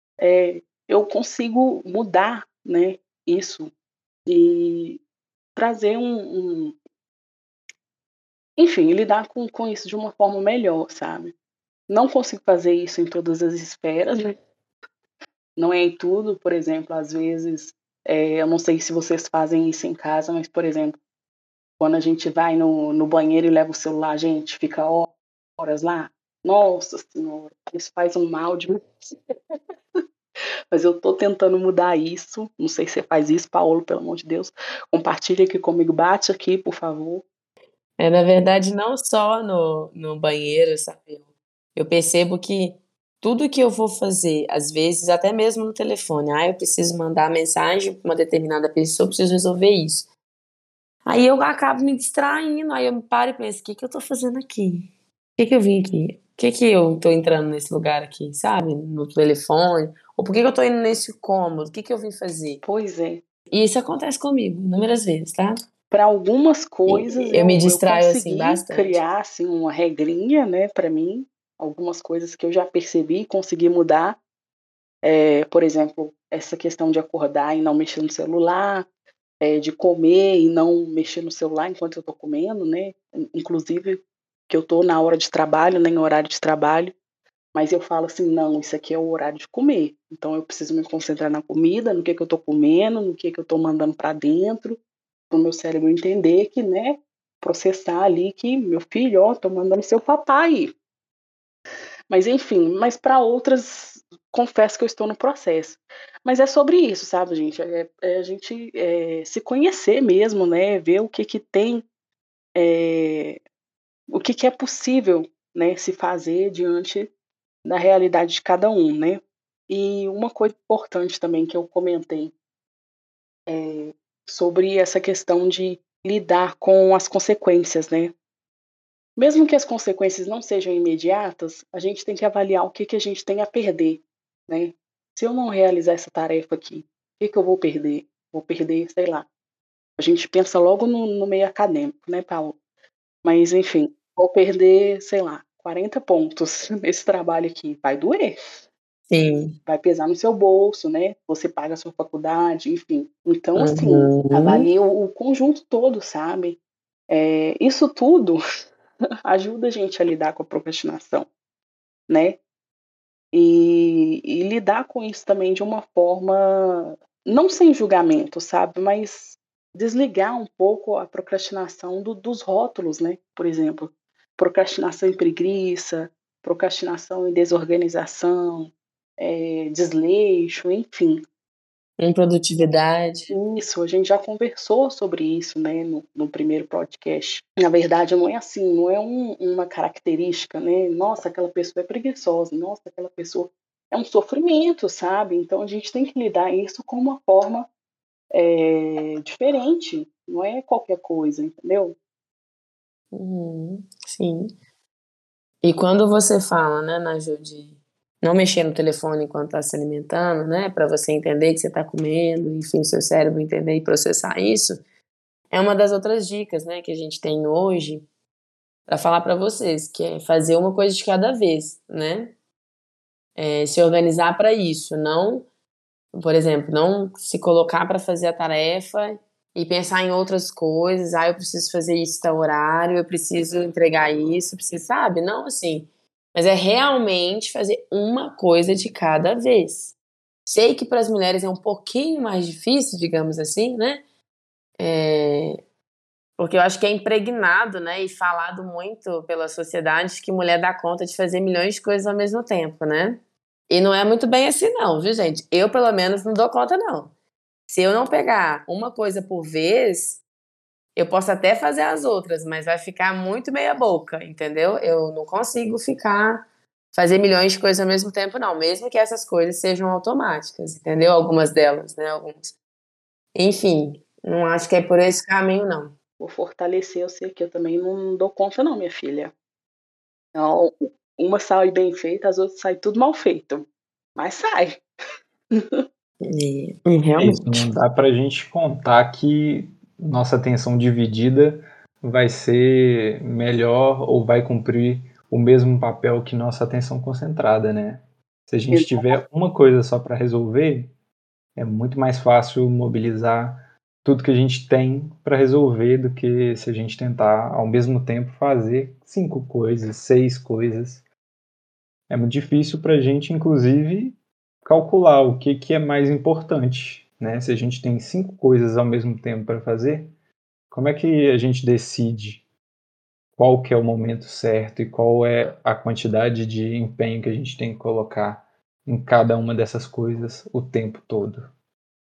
é, eu consigo mudar, né, isso e trazer um, um, enfim, lidar com, com isso de uma forma melhor, sabe? Não consigo fazer isso em todas as esferas, né? Não é em tudo, por exemplo, às vezes, é, eu não sei se vocês fazem isso em casa, mas, por exemplo, quando a gente vai no, no banheiro e leva o celular, a gente fica horas lá. Nossa Senhora, isso faz um mal de. Mas eu tô tentando mudar isso. Não sei se você faz isso, Paulo, pelo amor de Deus. Compartilha aqui comigo, bate aqui, por favor. É, na verdade, não só no, no banheiro, sabe? Eu percebo que tudo que eu vou fazer, às vezes, até mesmo no telefone, ah, eu preciso mandar mensagem para uma determinada pessoa, preciso resolver isso. Aí eu acabo me distraindo, aí eu me paro e penso, o que, que eu tô fazendo aqui? O que, que eu vim aqui? Por que, que eu tô entrando nesse lugar aqui, sabe? No telefone? Ou por que, que eu tô indo nesse cômodo? O que, que eu vim fazer? Pois é. E isso acontece comigo, inúmeras vezes, tá? Para algumas coisas eu, eu me distraio eu assim bastante. criar assim uma regrinha, né, para mim, algumas coisas que eu já percebi e consegui mudar. É, por exemplo, essa questão de acordar e não mexer no celular, é, de comer e não mexer no celular enquanto eu estou comendo, né? Inclusive que eu estou na hora de trabalho, nem né, horário de trabalho, mas eu falo assim, não, isso aqui é o horário de comer. Então eu preciso me concentrar na comida, no que que eu estou comendo, no que que eu estou mandando para dentro para o meu cérebro entender que, né, processar ali que meu filho, ó, tô mandando seu papai. Mas enfim, mas para outras confesso que eu estou no processo. Mas é sobre isso, sabe, gente? É, é a gente é, se conhecer mesmo, né? Ver o que que tem, é, o que que é possível, né? Se fazer diante da realidade de cada um, né? E uma coisa importante também que eu comentei é sobre essa questão de lidar com as consequências, né? Mesmo que as consequências não sejam imediatas, a gente tem que avaliar o que, que a gente tem a perder, né? Se eu não realizar essa tarefa aqui, o que, que eu vou perder? Vou perder, sei lá. A gente pensa logo no, no meio acadêmico, né, Paulo? Mas, enfim, vou perder, sei lá, 40 pontos nesse trabalho aqui. Vai doer. Sim. Vai pesar no seu bolso, né? Você paga a sua faculdade, enfim. Então, assim, Uhum. avalie o, o conjunto todo, sabe? É, isso tudo ajuda a gente a lidar com a procrastinação, né? E, e lidar com isso também de uma forma, não sem julgamento, sabe? Mas desligar um pouco a procrastinação do- dos rótulos, né? Por exemplo, procrastinação e preguiça, procrastinação e desorganização, é, desleixo, enfim. Improdutividade. Isso, a gente já conversou sobre isso, né, no, no primeiro podcast. Na verdade, não é assim, não é um- uma característica, né? Nossa, aquela pessoa é preguiçosa, nossa, aquela pessoa é um sofrimento, sabe? Então a gente tem que lidar isso com uma forma é, diferente, não é qualquer coisa, entendeu? Uhum, sim. E quando você fala, né, Naju, de não mexer no telefone enquanto está se alimentando, né, para você entender que você está comendo, enfim, seu cérebro entender e processar isso, é uma das outras dicas, né, que a gente tem hoje para falar para vocês, que é fazer uma coisa de cada vez, né? É, se organizar para isso, não, por exemplo, não se colocar para fazer a tarefa e pensar em outras coisas, ah, eu preciso fazer isso tal horário, eu preciso entregar isso, preciso, sabe? Não assim, mas é realmente fazer uma coisa de cada vez. Sei que para as mulheres é um pouquinho mais difícil, digamos assim, né? É, porque eu acho que é impregnado, né, e falado muito pela sociedade que mulher dá conta de fazer milhões de coisas ao mesmo tempo, né? E não é muito bem assim não, viu, gente? Eu, pelo menos, não dou conta, não. Se eu não pegar uma coisa por vez, eu posso até fazer as outras, mas vai ficar muito meia boca, entendeu? Eu não consigo ficar fazer milhões de coisas ao mesmo tempo, não. Mesmo que essas coisas sejam automáticas, entendeu? Algumas delas, né? Algumas. Enfim, não acho que é por esse caminho, não. Vou fortalecer, eu sei que eu também não dou conta não, minha filha. Então, uma sai bem feita, as outras saem tudo mal feito. Mas sai. E, É isso, realmente. não dá pra gente contar que nossa atenção dividida vai ser melhor ou vai cumprir o mesmo papel que nossa atenção concentrada, né? Se a gente Exato. tiver uma coisa só para resolver, é muito mais fácil mobilizar tudo que a gente tem para resolver do que se a gente tentar ao mesmo tempo fazer cinco coisas, seis coisas. É muito difícil para a gente, inclusive, calcular o que, que é mais importante. Né? Se a gente tem cinco coisas ao mesmo tempo para fazer, como é que a gente decide qual que é o momento certo e qual é a quantidade de empenho que a gente tem que colocar em cada uma dessas coisas o tempo todo?